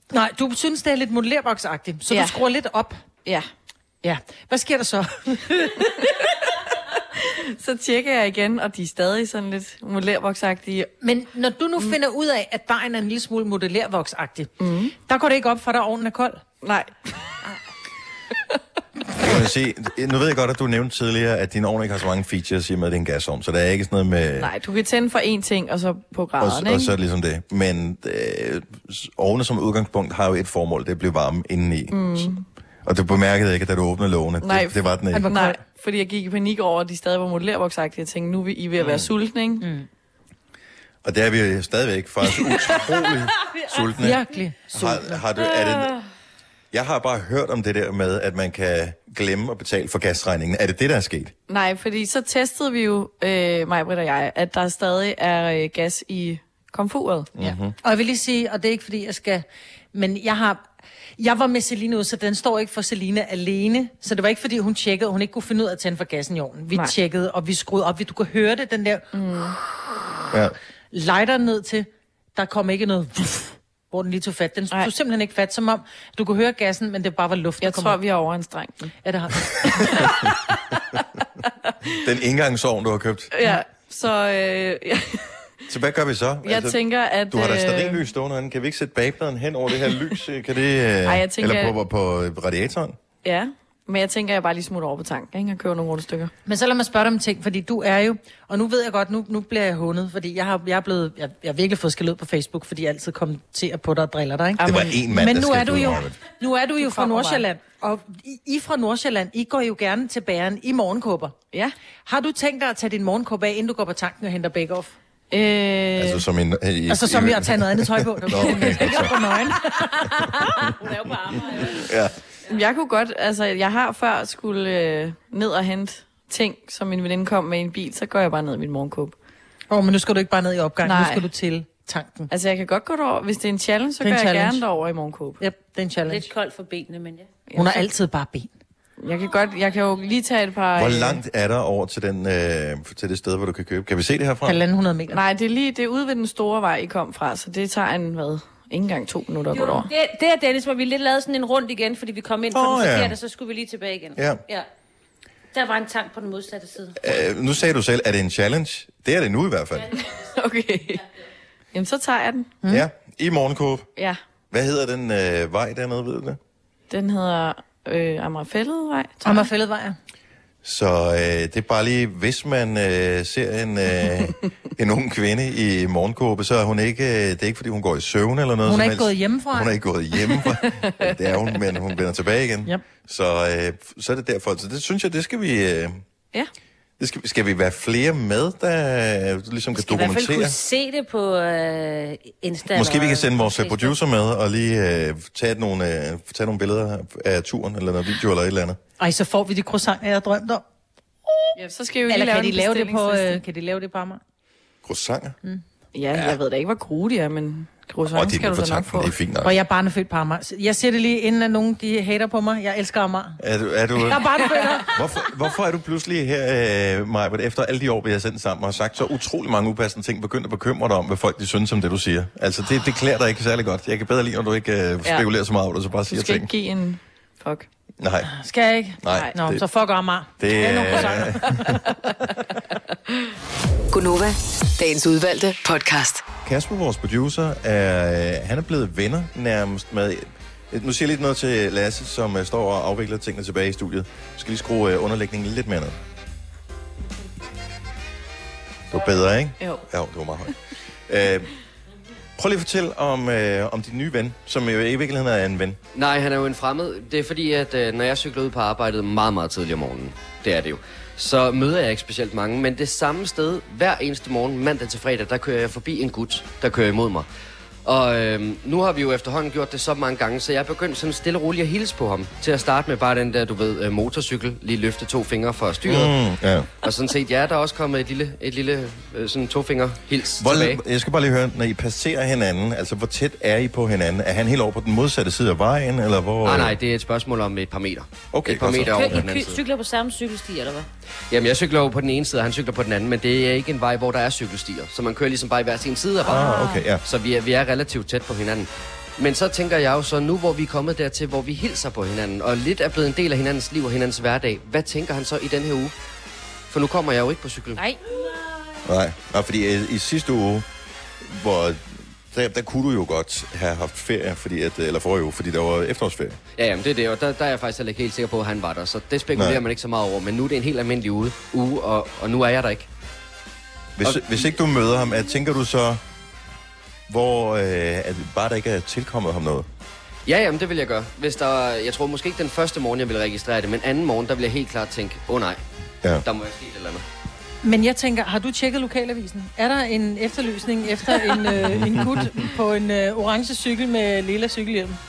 Nej, du synes, det er lidt modellerboksagtigt, så ja. Ja. du skruer lidt op. Ja. Ja. Hvad sker der så? så tjekker jeg igen, og de er stadig sådan lidt modellerboksagtige. Men når du nu mm. finder ud af, at dejen er en lille smule modellervoksagtig, mm. der går det ikke op for dig, at ovnen er kold. Nej. Kan man sige, nu ved jeg godt, at du nævnte tidligere, at din ovn ikke har så mange features, i og med, at det er en gasovn, så der er ikke sådan noget med... Nej, du kan tænde for én ting, og så på Og, graderne, og ikke? så er det ligesom det. Men øh, s- ovne som udgangspunkt har jo et formål, det er at blive varme indeni. Mm. Mm. Og du bemærkede ikke, at da du åbnede lågene, Nej, det, det var den ikke. nej, fordi jeg gik i panik over, at de stadig var modellerboksagtige. Jeg tænkte, nu er vi- I er ved at være sultne, ikke? Mm. Og der er vi stadigvæk faktisk utrolig sultne. Virkelig Har, har du, er Øh, det, jeg har bare hørt om det der med, at man kan glemme at betale for gasregningen. Er det det, der er sket? Nej, fordi så testede vi jo, øh, mig, Britt og jeg, at der stadig er øh, gas i komfuret. Ja. Mm-hmm. Og jeg vil lige sige, og det er ikke fordi, jeg skal... Men jeg har... Jeg var med Selina ud, så den står ikke for Selina alene. Så det var ikke fordi, hun tjekkede, og hun ikke kunne finde ud af at tænde for gassen i ovnen. Vi Nej. Nej. tjekkede, og vi skruede op. Vi- Du kunne høre det, den der mm. Ja. lighter ned til. Der kom ikke noget... vuff, Hvor den lige tog fat. Den tog simpelthen ikke fat, som om du kunne høre gassen, men det bare var luft. Jeg tror, vi har overanstrengt den. Ja, det har vi. Den engangsovn, du har købt. Ja, så øh, jeg, Så hvad gør vi så? Altså, Jeg tænker, at, Du har da øh, stadig lys stående herinde. Kan vi ikke sætte bagpladen hen over det her lys? Øh, Kan det... Øh, Ej, jeg tænker- Øh, Eller på, på, på radiatoren? ja, men jeg tænker, at jeg bare lige smutter over på tanken, ikke? Og køber nogle rullestykker. Men så lad mig spørge dig om en ting, fordi du er jo, og nu ved jeg godt, nu, nu bliver jeg hundet, fordi jeg har, jeg er blevet, jeg, jeg har virkelig fået skæld ud på Facebook, fordi jeg altid kommenterer på dig og driller dig. Ikke? Det var én mand, Men der nu er skældte du ud, jo, Marvitt. nu er du jo Du fra kommer bare. Nordsjælland, og I, I fra Nordsjælland, I går jo gerne til bæren i morgenkåber. Ja. Har du tænkt dig at tage din morgenkåbe af, inden du går på tanken og henter bake-off? Øh, Altså som en... I, altså som jeg tager noget andet tøj på. Nå, okay. på nøgen. Ja. Jeg kunne godt, altså jeg har før skulle øh, ned og hente ting, som min veninde kom med i en bil, så går jeg bare ned i min morgenkåb. Åh, oh, men nu skal du ikke bare ned i opgangen, nu Nej. skal du til tanken. Altså jeg kan godt gå derover, hvis det er en challenge, så Det er gør en jeg challenge. gerne derover i morgenkåb. Altså, Yep, det er en challenge. Lidt koldt for benene, men ja. Hun har altid bare ben. Jeg kan godt, jeg kan jo lige tage et par... Hvor øh, langt er der over til, den, øh, til det sted, hvor du kan købe? Kan vi se det herfra? Halvanden hundrede meter. Nej, det er lige det er ude ved den store vej, I kom fra, så det tager en, hvad, ikke engang to minutter at gå derover. Det, det er Dennis, hvor vi lidt lavede sådan en rundt igen, fordi vi kom ind fra Åh, oh, den ja. forkerte, ja. så skulle vi lige tilbage igen. Ja. ja. Der var en tank på den modsatte side. Øh, nu sagde du selv, at det er en challenge. Det er det nu i hvert fald. Okay. Jamen, så tager jeg den. Ja, i morgenkåb. Ja, Hvad hedder den øh, vej dernede, ved du det? den hedder øh, Amagerfælledvej. Amagerfælledvej, ja. Så øh, det er bare lige, hvis man øh, ser en, øh, en ung kvinde i morgenkåbe, så er hun ikke, øh, det er ikke, fordi hun går i søvn eller noget Hun som er ikke helst. gået hjemmefra. Hun er ikke gået hjemmefra. det er hun, men hun vender tilbage igen. Yep. Så, øh, så er det derfor. Så det synes jeg, det skal vi... Øh, Ja. det skal, skal vi være flere med, der øh, ligesom kan Du kan i hvert fald dokumentere? kunne se det på øh, Insta. Måske vi eller- kan sende vores øh, producer med og lige øh, tage, nogle, øh, tage nogle billeder af turen, eller noget video eller et eller andet. Ej, så får vi de croissanter, jeg drømte om. Ja, så skal jeg jo lige Eller lave kan de en lave det på, bestillingsliste. øh, kan de lave det på Amager? Croissanter? Mm. Ja, jeg ved da ikke, hvor gode de er, men croissant Og de er skal nu du for da nok tanken, få. det er fint nok. Og jeg er barnefødt på Amager. Så Jeg siger det lige, inden at nogen de hater på mig. Jeg elsker Amager. Er du, er du, Jeg er barnefødt. hvorfor, hvorfor er du pludselig her, øh, Maja, efter alle de år, vi har sendt sammen og har sagt så utrolig mange upassende ting, begyndt at bekymre dig om, hvad folk de synes om det, du siger? Altså, det, det klæder dig ikke særlig godt. Jeg kan bedre lide, når du ikke øh, Ja. spekulerer så meget over det, så bare Du siger skal ikke ting. give en fuck. Nej, øh, Skal jeg ikke? Nej, Nå, det- så fuck Amager. det er nogle er... croissanter. Gunova, dagens udvalgte podcast. Kasper, vores producer, er, øh, han er blevet venner nærmest med... øh, Nu siger jeg lidt noget til Lasse, som øh, står og afvikler tingene tilbage i studiet. Jeg skal lige skrue øh, underlægningen lidt mere ned. Det var bedre, ikke? Jo. Jo, det var meget højt. Øh, Prøv lige at fortælle om, øh, om din nye ven, som jo i virkeligheden er en ven. Nej, han er jo en fremmed. Det er fordi, at øh, når jeg cykler ud på arbejdet meget, meget tidligt om morgenen, det er det jo, så møder jeg ikke specielt mange, men det samme sted hver eneste morgen, mandag til fredag, der kører jeg forbi en gut, der kører imod mig. Og øh, nu har vi jo efterhånden gjort det så mange gange, så jeg er begyndt sådan stille og roligt at hilse på ham. Til at starte med bare den der, du ved, øh, motorcykel, lige løfte to fingre fra styret. Mm, ja. Og sådan set, ja, der er også kommet et lille, et lille øh, sådan tofinger hils tilbage. Hvor, jeg skal bare lige høre, når I passerer hinanden, altså hvor tæt er I på hinanden? Er han helt over på den modsatte side af vejen, eller hvor... Ah, Nej, nej, det er et spørgsmål om et par meter. Okay, et par godt så. meter over på den Kører, I anden ky- side. cykler på samme cykelsti, eller hvad? Jamen, jeg cykler jo på den ene side, og han cykler på den anden, men det er ikke en vej, hvor der er cykelstier. Så man kører ligesom bare i hver sin side af vejen. Ah, okay, ja. Så vi er, vi er relativt tæt på hinanden. Men så tænker jeg jo så, nu hvor vi er kommet dertil, hvor vi hilser på hinanden, og lidt er blevet en del af hinandens liv og hinandens hverdag, hvad tænker han så i den her uge? For nu kommer jeg jo ikke på cykel. Nej. Nej, nej fordi øh, i sidste uge, hvor... Der, der kunne du jo godt have haft ferie, fordi at, øh, eller forrige uge, fordi der var efterårsferie. Ja, jamen, det er det, og der, der er jeg faktisk heller ikke helt sikker på, at han var der, så det spekulerer Nej. Nej. man ikke så meget over. Men nu er det en helt almindelig uge, uge og, og nu er jeg der ikke. Hvis, og, hvis ikke du møder ham, er, tænker du så, hvor øh, at bare der ikke er tilkommet ham noget? Ja, jamen det vil jeg gøre. Hvis der, jeg tror måske ikke den første morgen, jeg vil registrere det, men anden morgen, der vil jeg helt klart tænke, åh oh, nej, ja. der må jeg ske et eller andet. Men jeg tænker, har du tjekket lokalavisen? Er der en efterløsning efter en, øh, en gut på en øh, orange cykel med lilla cykelhjelm?